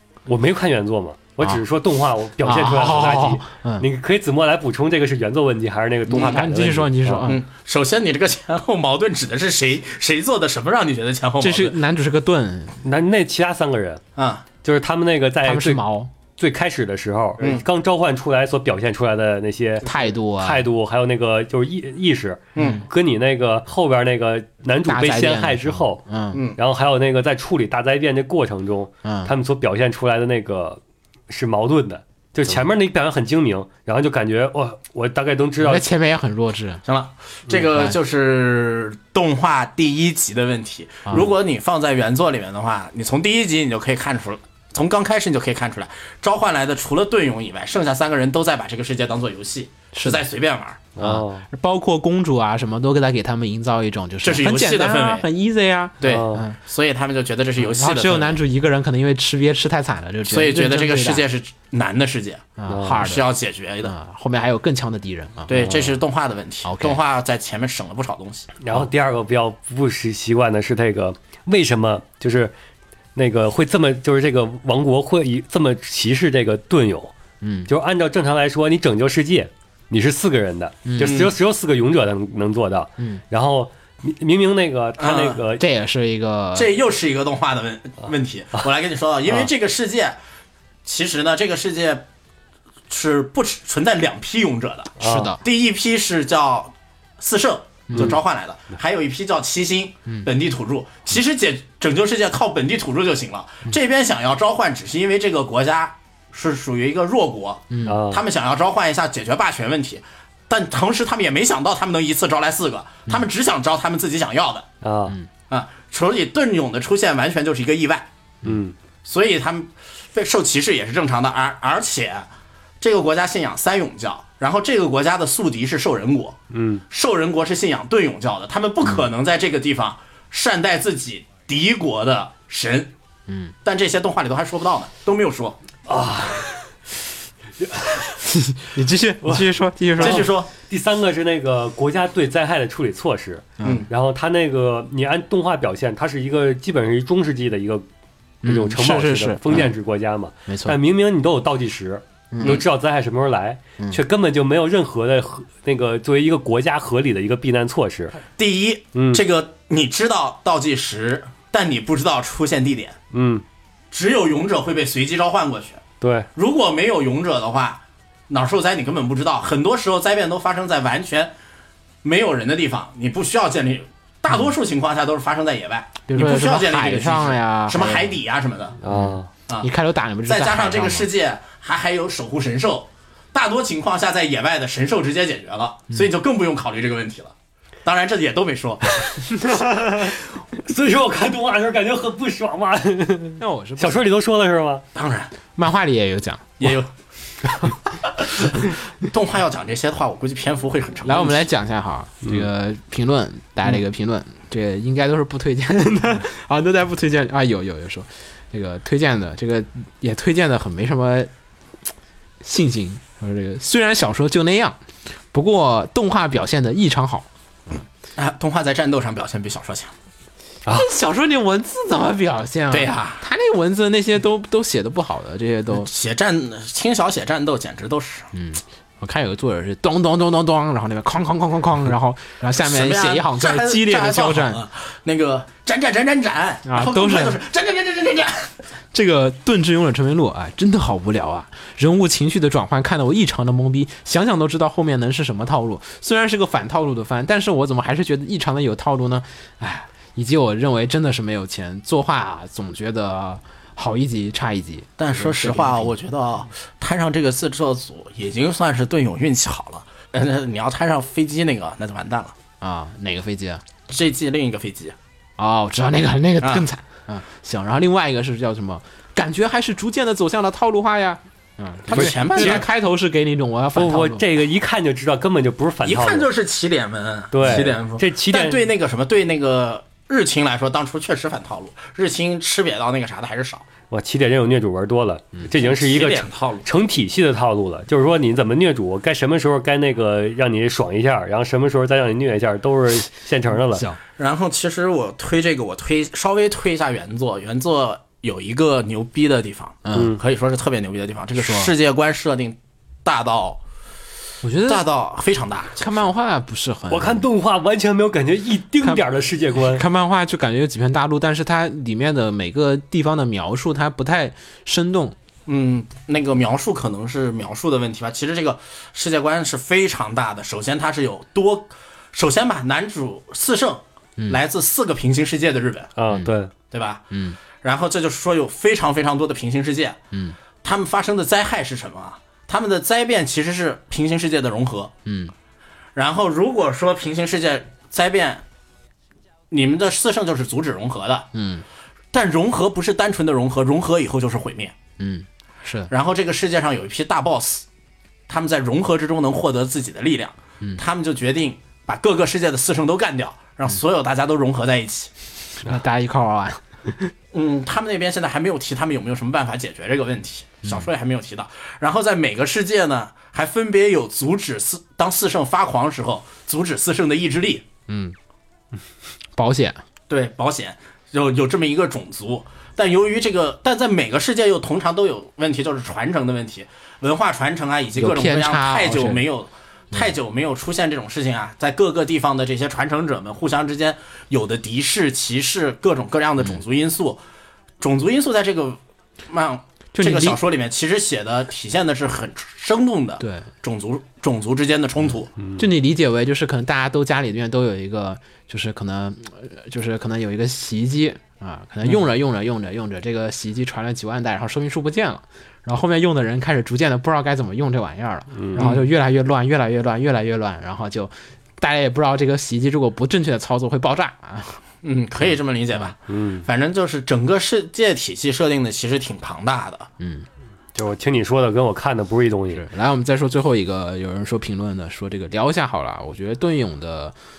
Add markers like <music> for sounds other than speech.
我没有看原作嘛，我啊只是说动画我表现出来啊很哦好垃好圾好。嗯，你可以子墨来补充这个是原作问题还是那个动画啊改的你问继题？续说，你继续说，啊嗯，嗯，首先你这个前后矛盾指的是谁？谁做的什么让你觉得前后矛这盾？是男主是个盾，那那其他三个人，啊，就是他们那个在嗯他们是最矛，最开始的时候嗯，刚召唤出来所表现出来的那些态度啊，态度，还有那个就是意意识，嗯，跟你那个后边那个男主大被灾陷变害的之时候后，嗯然后还有那个在处理大灾变这过程中，嗯，他们所表现出来的那个是矛盾的。就前面那表现很精明，然后就感觉哇，我大概都知道那前面也很弱智，行了，这个就是动画第一集的问题。啊如果你放在原作里面的话，你从第一集你就可以看出，从刚开始你就可以看出来，召唤来的除了盾勇以外，剩下三个人都在把这个世界当做游戏，是在随便玩。哦，包括公主啊什么，都给他给他们营造一种就这是是很游戏简单的氛啊，围很 easy 啊。对，哦嗯，所以他们就觉得这是游戏然后的，只有男，主一个人，可能因为吃瘪吃太惨了，就所以觉得这个世认真对界是难的世界，待啊 hard 是要解决的。啊，后面还有更强的敌人啊。对，这是动画的问题。 OK 动画在前面省了不少东西。然后第二个比较不习习惯的是这个，为什么就是那个会这么就是这个王国会以这么歧视这个盾勇？嗯就是按照正常来说，你拯救世界，你是四个人的，就只有只有四个勇者能能做到。嗯，然后明明明那个他那个、这也是一个这又是一个动画的问问题。我来跟你说啊，因为这个世界，其实呢，这个世界是不存存在两批勇者的。是的，第一批是叫四圣，就召唤来的；还有一批叫七星，本地土著。其实解拯救世界靠本地土著就行了。这边想要召唤，只是因为这个国家是属于一个弱国，啊，他们想要召唤一下解决霸权问题。但同时，他们也没想到他们能一次招来四个，他们只想招他们自己想要的啊，嗯啊。所以盾勇的出现完全就是一个意外。嗯，所以他们被受歧视也是正常的。而而且这个国家信仰三勇教，然后这个国家的宿敌是兽人国，嗯，兽人国是信仰盾勇教的，他们不可能在这个地方善待自己敌国的神。嗯，但这些动画里都还说不到呢，都没有说。 <laughs> 你继续，你继续说，继续说继续说，第三个是那个国家对灾害的处理措施，嗯，然后他那个你按动画表现，它是一个基本上是中世纪的一个那种城堡嗯是是式的是嗯封建制国家嘛，没错但，明明你都有倒计时，你都知道灾害什么时候来，却根本就没有任何的合那个作为一个国家合理的一个避难措施。第一，嗯这个你知道倒计时，但你不知道出现地点，嗯，只有勇者会被随机召唤过去。对，如果没有勇者的话，哪儿受灾你根本不知道。很多时候灾变都发生在完全没有人的地方，你不需要建立。大多数情况下都是发生在野外，比如你说不需什么要建立这海个机上制呀，什么海，底呀、什么的。啊，啊你开头打啊你们再加上这个世事，界还还有守护神兽，大多情况下在野外的神兽直接解决了，嗯所以就更不用考虑这个问题了。当然，这也都没说。所以说我看动画的时候感觉很不爽嘛。那我是不 <laughs> 小说里都说了是 <laughs> 吗？当然漫画里也有讲。<laughs> 也有。动画要讲这些的话，我估计篇幅会很长。来，我们来讲一下哈，这个评论，大家这个评论，这应该都是不推荐的 <laughs> 啊，都在不推荐啊，有有有说，这个推荐的，这个也推荐的很没什么呃信心，说这个虽然小说就那样，不过动画表现的异常好，啊，动画在战斗上表现比小说强。 <laughs> 小说里文字怎么表现啊？对呀他那文字那些都都写的不好的，这些都写战轻小写战斗简直都是，我看有个作者是咚咚咚咚咚，然后那边哐哐哐哐哐，然后然后下面写一行 <laughs> 字什么儿，呀激烈的交，这还战这还算啊好。呢那个斩斩斩斩斩然后都是动画都是斩斩斩斩斩斩斩。这个《盾之勇者成名录》啊，真的好无聊啊！人物情绪的转换看得我异常的懵逼，想想都知道后面能是什么套路。虽然是个反套路的番，但是我怎么还是觉得异常的有套路呢？哎，以及我认为真的是没有钱作画、啊，总觉得好一集差一集。但说实话，我觉得啊摊上这个自制作组已经算是队友运气好了。呃，你要摊上飞机那个，那就完蛋了。啊，哪个飞机啊？这季另一个飞机，哦，我知道那个那个啊更惨啊行，然后另外一个是叫什么？感觉还是逐渐的走向了套路化呀。嗯，他不是前半其实段开头是给你一种我要反不套不，路，这个一看就知道根本就不是反一套看路，就是起点文，对起点文。这起点但对那个什么，对那个日清来说，当初确实反套路。日清吃瘪到那个啥的还是少，哇，起点这种虐主玩多了，这已经是一个起点成套路成体系的套路了。就是说你怎么虐主，该什么时候该那个让你爽一下，然后什么时候再让你虐一下，都是现成的了。行然后其实我推这个，我推稍微推一下原作，原作有一个牛逼的地方，嗯，可以说是特别牛逼的地方。这个说世界观设定大到我觉大得到非常大，看漫画不是很我看动画完全没有感觉一丁点儿的世界观，看漫画就感觉有几片大陆，但是它里面的每个地方的描述它不太生动。嗯，那个描述可能是描述的问题吧。其实这个世界观是非常大的。首先，它是有多，首先吧，男主四圣、来自四个平行世界的日本，啊，对，对吧？嗯。然后这就是说有非常非常多的平行世界，嗯，他们发生的灾害是什么啊？他们的灾变其实是平行世界的融合，嗯。然后如果说平行世界灾变，你们的四圣就是阻止融合的，嗯。但融合不是单纯的融合，融合以后就是毁灭，是的，然后这个世界上有一批大 boss，他们在融合之中能获得自己的力量，他们就决定把各个世界的四圣都干掉，让所有大家都融合在一起。大家一块儿玩玩。嗯，他们那边现在还没有提他们有没有什么办法解决这个问题，小说也还没有提到。然后在每个世界呢，还分别有阻止四当四圣发狂时候阻止四圣的意志力，保险对保险有有这么一个种族，但由于这个，但在每个世界又通常都有问题，就是传承的问题，文化传承啊，以及各种各有样偏差啊太久是嗯没有。太久没有出现这种事情啊，在各个地方的这些传承者们互相之间有的敌视、歧视，各种各样的种嗯族因素，种族因素在这个漫就这你个理小说里面其实写的体现的是很生动的，对，嗯种族种族之间的冲突，就你理解为就是可能大家都家里面都有一个，就是可能呃就是可能有一个洗衣机啊，可能用着用着用着用着，这个洗衣机传了几万代，然后说明书不见了。然后后面用的人开始逐渐的不知道该怎么用这玩意儿了，然后就越来越乱，越来越乱，越来越乱，然后就大家也不知道这个洗衣机如果不正确的操作会爆炸啊。嗯，可以这么理解吧，嗯，反正就是整个世界体系设定的其实挺庞大的，嗯就我听你说的跟我看的不是一东西。来，我们再说最后一个，有人说评论的说这个聊一下好了。我觉得盾勇的，